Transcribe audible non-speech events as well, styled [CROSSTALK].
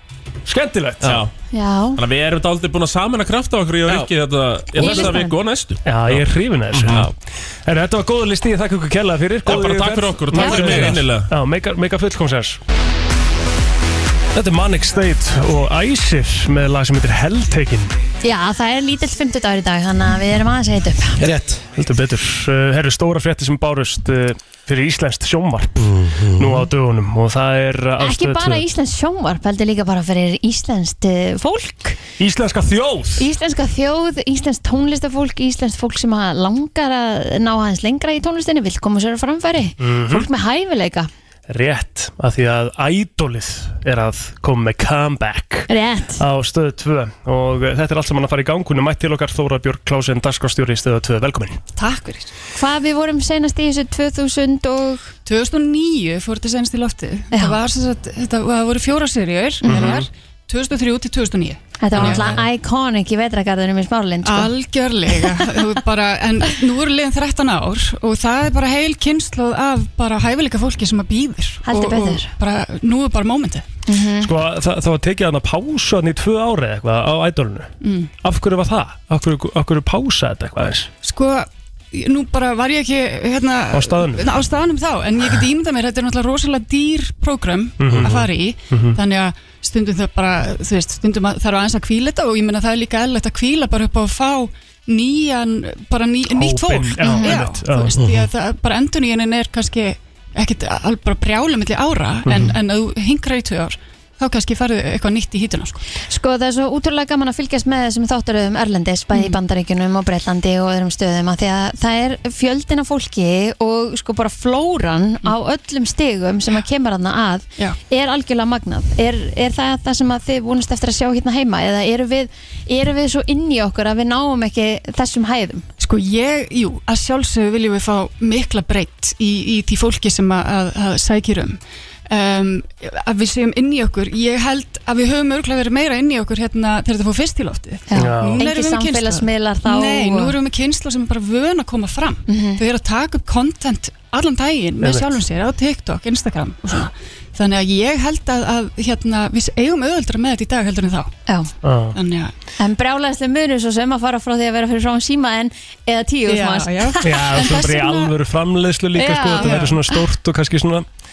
Skemmtilegt Já, já þannig að við erum dálítið búin að samena krafta okkur Ég og Já. Rikki þetta Ég Ég þess að vil við góða næstu Já, ég er hrifin að þessu Já. Herru, þetta var góða listi, ég þakka ykkur kella fyrir Já, góð bara takk yfirferð. fyrir okkur og takk Já. fyrir mig innilega Já, meika, meika fullkomsens Þetta er Manic State og Æsir með lag sem heitir Helltakin Já, það er lítill 50 dagur í dag Þannig að við erum aðeins að heita upp Rétt Heldur betur Uh, Herru, stóra frétti sem bárust uh, fyrir Íslenskt sjónvarp nú á dögunum og það er uh, á Ekki Stöð bara 2. Íslensk sjónvarp Heldur líka bara fyrir Íslenskt eh, fólk Íslenska þjóð Íslenska þjóð, íslensk tónlistafólk, íslensk fólk sem að langar að ná aðeins lengra í tónlistinni, vil koma sér á framfæri, Mhm. fólk með hæfileika. Rétt, af því að ædolið er að koma með comeback Rétt. á stöðu 2 og uh, þetta er allt saman að fara í gangunum mætt til okkar Þóra Björg Klásen, dagskrástjóri í stöðu 2, velkomin Takk fyrir. Hvað við vorum senast í þessu 2000 og... 2009 fór þetta senst í loftið. Það var sem sagt, þetta það voru fjóra serjur, mm Mhm. -hmm. 2003 til 2009 Þetta var Já. náttúrulega iconic í vetragarðunum í Smáralind sko. Algjörlega, þú bara, en nú eru liðin 13 ár og það er bara heil kynnslóð af bara hæfileika fólki sem að býður Heldur og, betur. og bara, nú er bara mómentið Mm. Sko, það, það var tekið hann að pása hann í tvö ári eða eitthvað á ædolinu mm. Af hverju var það? Af hverju, af hverju pása þetta eitthvað eins? Sko, nú bara var ég ekki hérna, Á staðnum. á staðnum þá, en ég get ímyndað mér þetta er náttúrulega rosalega dýr prógram Mhm. að fara í, Mhm. þannig að stundum það bara, þú veist, stundum að, þarf aðeins að kvíla þetta og ég meina það er líka eðlilegt að kvíla bara upp á að fá nýjan, bara ný, nýtt Hópinn, fólk já, einmitt, já. Mhm. þú veist, því að það, bara endurnýjunin er kannski ekkit al- bara brjála milli ára en, Mhm. en að þú hingrar í tvö ár þá kannski farðu eitthvað nýtt í hítuna sko. Sko það er svo útrúlega gaman að fylgjast með þessum þáttaröðum Erlendis, bæði í Mm. Bandaríkjunum og Breitlandi og öðrum stöðum að því að það er fjöldin af fólki og sko bara flóran á öllum stigum sem að kemur hana að Mm. Já. er algjörlega magnað. Er, er það það sem að þið vonast eftir að sjá hérna heima eða eru við, eru við svo inn í okkur að við náum ekki þessum hæðum? Sko ég, jú, að sjálfsögðu viljum við fá mikla breytt í, í því fólki sem að, að, að sækir um. um að við séum inn í okkur ég held að við höfum örgulega verið meira inn í okkur hérna þegar þetta fór fyrst í loftið Já. Núna erum Engir við með kynslóð. samfélagsmiðlar þá Nei, og- Mhm. nú erum við með kynslu sem er bara vön að koma fram þau eru að taka upp content allan daginn með Einmitt. sjálfum sér á TikTok, Instagram og svona þannig að ég held að, að hérna, við eigum auðvöldra með þetta í dag heldur en þá Já. þannig að En brjálæðslega munur svo sem að fara frá því að vera fyrir frá síma en eða tíu Já, smást. [LAUGHS] já. Já, En svo þess bara í vegna- alvöru framleiðslu líka Já. sko, þetta Já. verður svona stórt og kannski svona